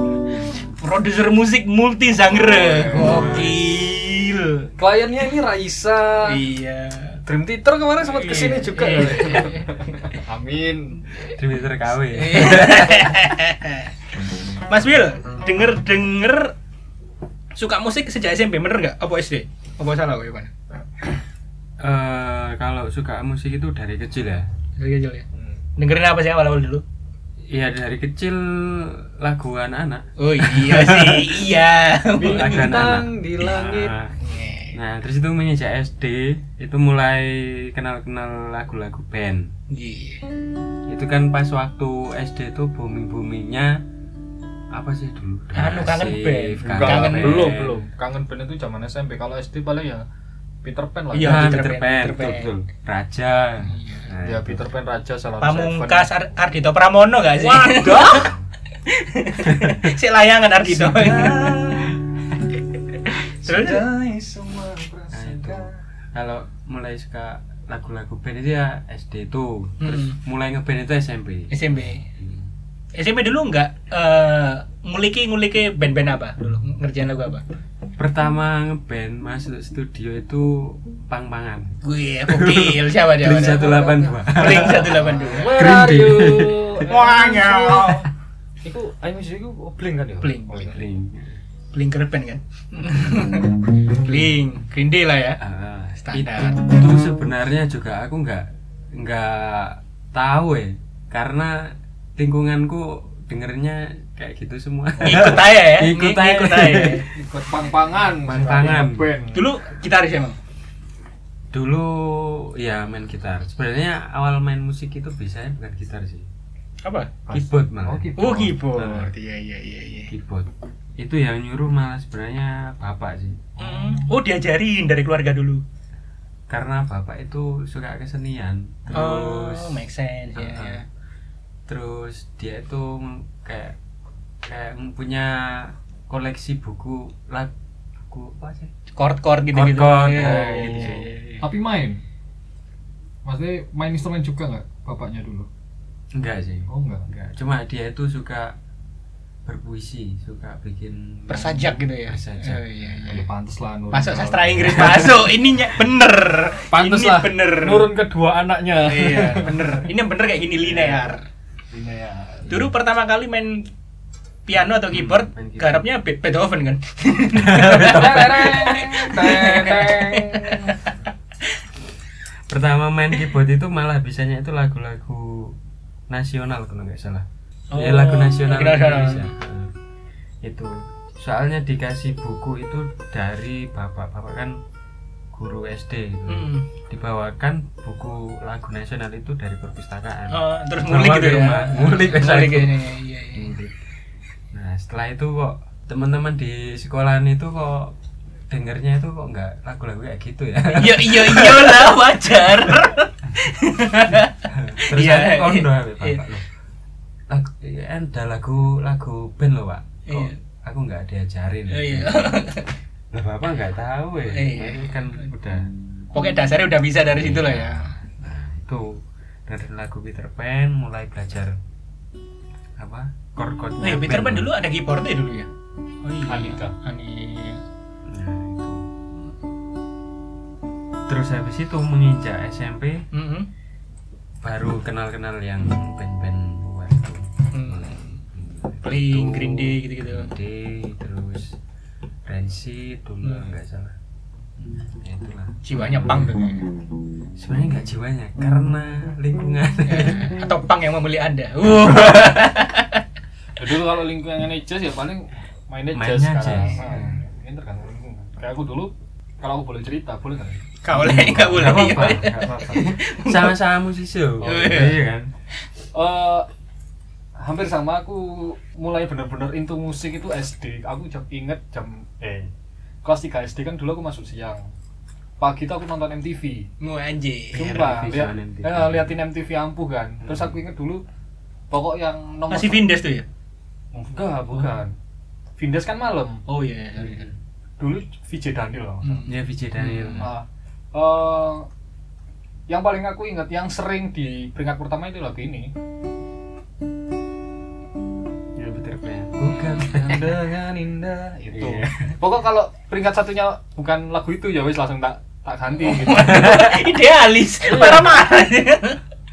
produser musik multi genre gokil kliennya ini Raisa iya Dream Theater kemarin sempat kesini juga Iya. Amin Twitter KW. Mas Wil denger denger suka musik sejak SMP bener nggak apa SD apa salah gue mana Eh, kalau suka musik itu dari kecil ya. dari kecil ya dengerin apa sih awal awal dulu Iya dari kecil lagu anak-anak. oh iya sih iya Lagu anak-anak. bintang Iya. di langit Nah, nah, terus itu menginjak SD itu mulai kenal-kenal lagu-lagu band. Iya. Itu kan pas waktu SD itu booming-boomingnya apa sih dulu? Anu, kangen Dasif, band. Enggak, Kangen band. Nah, belum belum kangen band itu zaman SMP kalau SD paling ya Peter Pan lah Iya, Nah, Peter Peter Pan, Pan, Peter betul, Pan. betul. Raja. Nah, Iya, Ya itu. Peter Pan Raja salah Pamungkas Ar- Ardito Pramono gak sih? Waduh. si layangan Ardito. Terus Nah, itu. Kalau mulai suka lagu-lagu band itu ya SD itu. Terus Hmm. mulai ngeband itu SMP. SMP. Hmm. SMP dulu nggak eh nguliki nguliki band-band apa dulu ngerjain lagu apa? Pertama ngeband masuk studio itu pang-pangan. Gue gokil siapa dia? Blink 182. Blink Where Green are Day. you? Wanya. Iku I miss you iku Blink kan ya? Blink. Blink. 182. Blink Kerpen kan? Blink Green Day lah ya. Ah, Standar. Itu sebenarnya juga aku nggak nggak tahu ya karena lingkunganku dengernya kayak gitu semua. Ikut aja ya. Ng- Ikut aja. Ikut aja. Ikut pang-pangan. Pang-pangan. Band. Dulu gitaris emang. Dulu ya main gitar. Sebenarnya awal main musik itu biasanya bukan gitar sih. Apa? Keyboard malah. Oh, keyboard. Oh keyboard. Nah. Iya iya iya iya. keyboard. Itu yang nyuruh malah sebenarnya bapak sih. Oh diajarin dari keluarga dulu. Karena bapak itu suka kesenian. Terus oh, make sense ya. Ah, ya. terus dia itu kayak kayak punya koleksi buku lagu buku apa sih? Chord chord gitu gitu. Chord-chord, Iya, oh, iya, gitu iya, sih. iya, iya. Tapi main. Maksudnya main instrumen juga nggak bapaknya dulu? Enggak sih. Oh enggak. Enggak. Cuma dia itu suka berpuisi, suka bikin Persajak gitu ya. Oh, Persajak. iya, iya. Ya pantes lah nurun. Masuk sastra Inggris masuk ininya bener. Pantes ini lah. bener. Nurun kedua anaknya. Iya, bener. Ini yang bener kayak gini linear. Iya. Ini ya. Dulu pertama kali main piano atau keyboard, Hmm, main keyboard. Hmm. garapnya Be- Beethoven kan. Tereng, tereng. Pertama main keyboard itu malah bisanya itu lagu-lagu nasional kalau nggak salah. Oh, ya lagu nasional lagu nasional. Indonesia. Heeh. itu soalnya dikasih buku itu dari bapak bapak kan guru SD gitu Hmm. dibawakan buku lagu nasional itu dari perpustakaan Oh, terus Bawa ngulik gitu di ya. rumah. Ngulik, Hmm. Ngulik besok. ini. Iya, iya. Ngulik. nah setelah itu kok teman-teman di sekolahan itu kok dengernya itu kok nggak lagu-lagu kayak gitu ya Iya, iya, iya lah wajar. terus Iya, aku kondo iya, sampe iya. bapak lo lagu iya, ada lagu lagu band lo pak kok Iya. aku nggak diajarin ya? Oh, Iya. lah bapak nggak tahu ya Iya. Itu kan udah Pokoknya dasarnya udah bisa dari situ lah ya. nah, itu dari lagu Peter Pan mulai belajar apa chord-chordnya Eh, Peter Pan band. Nah, dulu ada keyboardnya dulu ya. Oh iya. Anika. Anika. Nah, itu. Terus habis itu menginjak SMP Mm-mm. baru kenal-kenal yang band-band luar itu. Hmm. Mulai- Blink, itu, Green Day gitu-gitu. Green Day, terus Rancid dulu Hmm. nggak salah. Ya, itulah. Jiwanya pang tuh. kayaknya. Sebenarnya nggak jiwanya Hmm. karena lingkungan. Eh, Atau pang yang membeli Anda. Uh. Wuh. Ya, dulu kalau lingkungannya jazz ya paling mainnya jazz Mainnya sekarang. jazz. Nah, ini tergantung lingkungan. Kayak aku dulu kalau aku boleh cerita, boleh nggak? Kau lah enggak boleh. Nggak apa-apa, nggak apa-apa. Sama-sama musisi. Oh, iya. iya kan? Eh, hampir sama aku mulai bener-bener into musik itu SD. Aku jam inget jam eh kelas 3 SD kan dulu aku masuk siang. Pagi itu aku nonton MTV. Mu anjing. Sumpah, visual lihat, MTV. eh, liatin MTV ampuh kan. Terus aku inget dulu pokok yang nomor Masih Vindes tuh ya? enggak, bukan. Vindes kan malam. Oh iya, sorry. Dulu VJ Daniel loh. Hmm. Ya VJ Daniel. Ah, eh, yang paling aku ingat yang sering di peringkat pertama itu lagu ini. Ya Hmm. Peter Pan. Bukan dengan indah itu. Iya. Pokok kalau peringkat satunya bukan lagu itu ya wis langsung tak tak ganti Oh. gitu. Idealis, Iya. marah-marah.